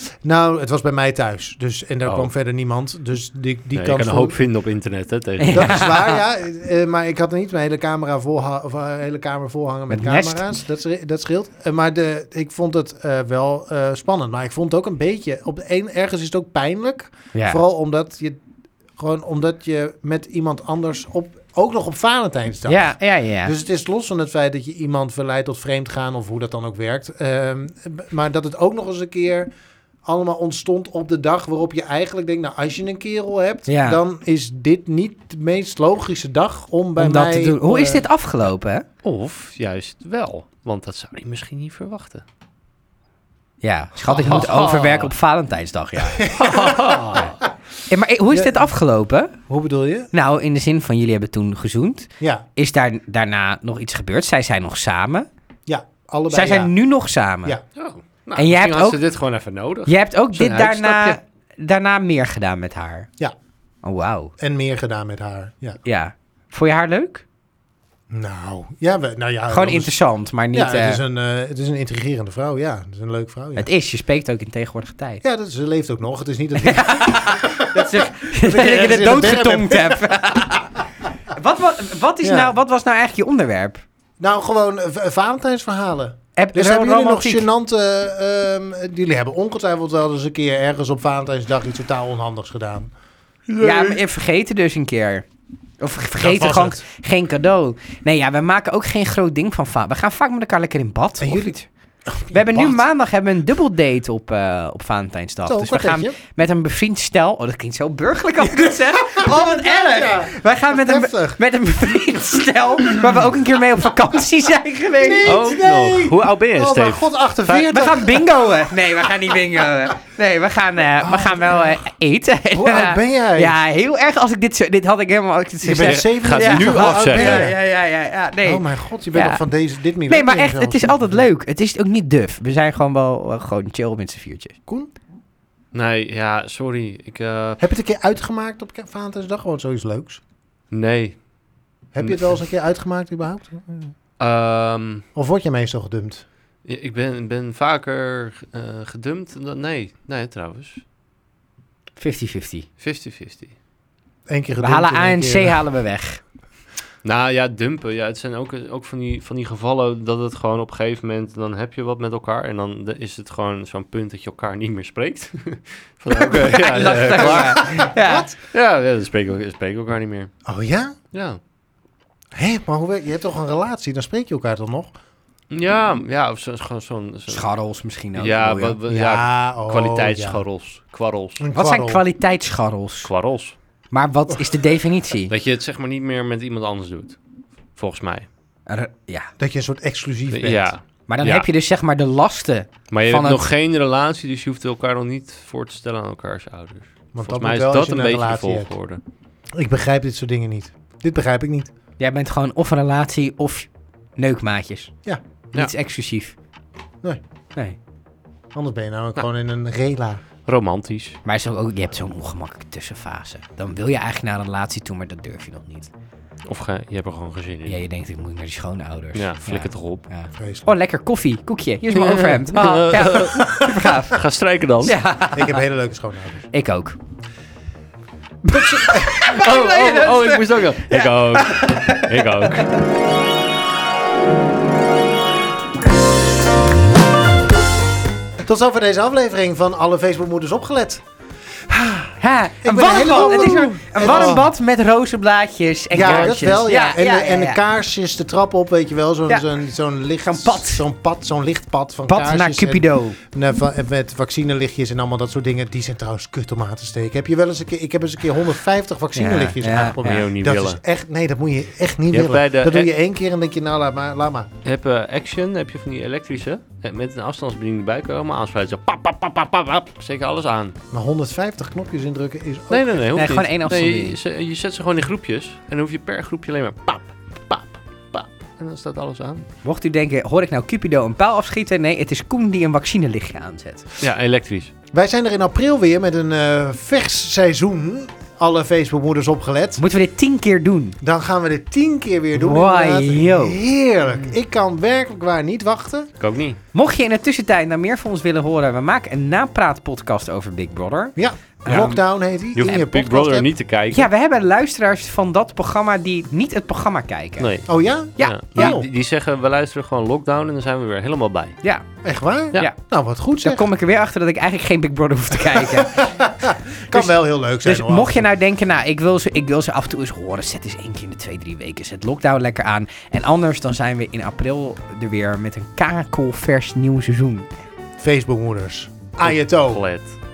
Nou, het was bij mij thuis. Dus, en daar Oh. kwam verder niemand. Dus die, die Ja, je kans... kan een voor- hoop vinden op internet, hè? Tegen... Dat is waar, ja. Eh, maar ik had niet mijn hele, camera vol of, eh, hele kamer volhangen met, Met mest. camera's. Dat, is- dat scheelt. Eh, maar de, ik vond het eh, wel eh, spannend. Maar ik vond het ook een beetje... Op de een, ergens is het ook pijnlijk. Ja. Vooral omdat je, gewoon omdat je met iemand anders... Op, ook nog op Valentijnsdag. Ja, ja, ja. Dus het is los van het feit dat je iemand verleidt tot vreemdgaan of hoe dat dan ook werkt. ehm, b- maar dat het ook nog eens een keer allemaal ontstond op de dag waarop je eigenlijk denkt, nou als je een kerel hebt, Ja. dan is dit niet de meest logische dag om bij om dat mij... te doen. Hoe is eh, dit afgelopen? Of juist wel. Want dat zou je misschien niet verwachten. Ja, schat, ik moet overwerken op Valentijnsdag, ja. Oh. Eh, maar eh, hoe is dit afgelopen? Hoe bedoel je? Nou, in de zin van jullie hebben toen gezoend. Ja, Is daar daarna nog iets gebeurd? Zij zijn nog samen. ja, allebei Zij zijn ja. nu nog samen. Ja. Oh, nou, En jij hebt misschien had ook- ze dit gewoon even nodig. Jij hebt ook Zo'n dit daarna, huisstapje. daarna meer gedaan met haar. Ja. Oh, wauw. En meer gedaan met haar, ja. Ja. Vond je haar leuk? Nou, ja, we, nou ja... Gewoon dat is- interessant, maar niet... eh, Ja, het is, een, eh, het is een intrigerende vrouw, ja. Het is een leuke vrouw, ja. je spreekt ook in tegenwoordige tijd. Ja, dat, ze leeft ook nog. Het is niet dat ik Dat, ze, dat ergens ik in het de doodgetongd heb. wat, wat, wat, is Ja. nou, wat was nou eigenlijk je onderwerp? Nou, gewoon eh, v- Valentijnsverhalen. Heb, Dus ro- hebben jullie nog romantiek. gênante... ehm, jullie hebben ongetwijfeld wel eens een keer ergens op Valentijnsdag iets totaal onhandigs gedaan. Ja, maar je vergeten dus een keer. Of Dat vergeten was gewoon het. geen cadeau. Nee, ja, we maken ook geen groot ding van va. We gaan vaak met elkaar lekker in bad. En of jullie- iets. We hebben nu bad? maandag hebben we een dubbeldate op, eh op Valentijnsdag. Zo, dus we gaan kwartetje. met een bevriend stel... Oh, dat klinkt zo burgerlijk als ik dit zeg. Oh, wat erg. Ja. Wij gaan met een, Heftig. met een bevriend stel... waar we ook een keer mee op vakantie zijn geweest. Oh, nee. nog. Hoe oud ben je, Oh Steve? mijn god, We 48! gaan bingoen. Nee, we gaan niet bingoen. Nee, we gaan, eh, we gaan wel eh, eten. Hoe En, oud eh, ben jij? Ja, heel erg als ik dit zo... Dit had ik helemaal... Als ik dit zo Je bent zeg. Gaat 47. ze nu Hoe oud ben afzeggen? jij? Ja, ja, ja, ja, ja. Nee. Oh mijn god, je bent Ja. nog van deze, dit minuut. nee, maar echt, het is altijd leuk. Het is ook niet duf. We zijn gewoon wel eh, gewoon chill met z'n viertjes. Koen, Nee, ja, sorry. Ik, eh, heb je het een keer uitgemaakt op Valentijnsdag? Gewoon zoiets leuks. nee. Heb je het wel eens een keer uitgemaakt überhaupt? Ehm, Of word je meestal gedumpt? ja, ik ben, ben vaker eh, gedumpt dan... Nee, nee, trouwens. 50-50. 50-50. Eén keer We gedumpt. halen en A één en C keer- halen we weg. Nou ja, dumpen. Ja, het zijn ook, ook van, die, van die gevallen dat het gewoon op een gegeven moment... dan heb je wat met elkaar en dan de- is het gewoon zo'n punt dat je elkaar niet meer spreekt. Van, oké, ja, eh, ja, Lacht ja, daar maar. ja. ja, ja, dan spreken we spreken we elkaar niet meer. Oh ja? Ja, Hé, maar hoe, werkt- je hebt toch een relatie? Dan spreek je elkaar toch nog? ja, ja of zo, gewoon zo'n... zo'n- Scharrels misschien ook. ja, bedoel je. wat- wat- ja, oh, kwaliteitsscharrels. Kwarrels. ja. Een Wat zijn kwarrel. kwaliteitsscharrels? Kwarrels. Maar wat is de definitie? Dat je het zeg maar niet meer met iemand anders doet. Volgens mij. Er- Ja. Dat je een soort exclusief bent. Ja. Maar dan Ja. heb je dus zeg maar de lasten Maar je Van hebt het- nog geen relatie, dus je hoeft elkaar nog niet voor te stellen aan elkaars ouders. Want Volgens dat mij moet is wel als dat je een een beetje de relatie hebt. volgorde. Ik begrijp dit soort dingen niet. Dit begrijp ik niet. Jij bent gewoon of een relatie of neukmaatjes. Ja. Niets exclusief. Nee. Nee. Anders ben je namelijk Nou. gewoon in een rela. Romantisch. Maar is ook, ook- je hebt zo'n ongemakkelijke tussenfase. Dan wil je eigenlijk naar een relatie toe, maar dat durf je nog niet. Of ge- je hebt er gewoon geen zin in. Ja, je denkt, ik moet naar die schoonouders. Ja, flikker toch op. Ja. Vreselijk. Oh, lekker koffie. Koekje. Hier is mijn overhemd. Ah, ja. Super gaaf. Oh. Ga strijken dan. Ja, Ik heb hele leuke schoonouders. ik ook. Oh, oh, oh, ik moest ook wel. Ik ook. Ik ook. Tot zover deze aflevering van Alle Facebookmoeders Opgelet. Ha, een ben warm helemaal- bad. Het is een, een Oh. warm bad met rozenblaadjes en ja, dat kaarsjes. wel. Ja. en ja, en ja. de kaarsjes de trap op, weet je wel. Zo'n Ja. zo'n zo'n licht... Zo'n pad. Zo'n pad, zo'n lichtpad van Pad kaarsjes. naar en- Cupido. Nee, va- eh, met vaccinelichtjes en allemaal dat soort dingen. Die zijn trouwens kut om aan te steken. Heb je wel eens een keer, ik heb eens een keer 150 vaccinelichtjes Ja, ja, aangeprobeerd. ja. Moet je ook niet dat willen. is echt, nee, dat moet je echt niet Je hebt willen. bij de- dat doe je één keer en denk je, nou, laat maar. Laat maar. Je hebt eh, Action, heb je van die elektrische. eh, Met een afstandsbediening erbij kan je allemaal aansluiten. Zo, pap, pap, pap, pap, pap, pap. Zeker alles aan. Maar 150 knopjes indrukken is ook... Nee, nee, nee. Hoeft Nee, gewoon niet. één nee, afstandsbediening. je, ze- je zet ze gewoon in groepjes. En dan hoef je per groepje alleen maar pap, pap, pap. En dan staat alles aan. Mocht u denken, hoor ik nou Cupido een paal afschieten? Nee, het is Koen die een vaccinelichtje aanzet. Ja, elektrisch. Wij zijn er in april weer met een eh, vers seizoen. Alle Facebookmoeders opgelet. Moeten we dit tien keer doen? Dan gaan we dit tien keer weer doen. Why, inderdaad. yo. Heerlijk. Ik kan werkelijk waar niet wachten. Ik ook niet. Mocht je in de tussentijd nou meer van ons willen horen, we maken een napraatpodcast over Big Brother. Ja, Ja. Lockdown heet die. Je in hoeft je Big podcast Brother app. niet te kijken. Ja, we hebben luisteraars van dat programma die niet het programma kijken. Nee. Oh ja? Ja, Die- Oh. Die, die zeggen, we luisteren gewoon lockdown en dan zijn we weer helemaal bij. Ja, Echt waar? Ja. ja. Nou, wat goed Dan zeg. kom ik er weer achter dat ik eigenlijk geen Big Brother hoef te kijken. kan dus- wel heel leuk zijn. dus hoor. mocht je nou denken, nou, ik wil, ze, ik wil ze af en toe eens horen. Zet eens één keer in de twee, drie weken. Zet lockdown lekker aan. En anders dan zijn we in april er weer met een kakelvers nieuw seizoen. Facebookmoeders. Ajeto. Glad.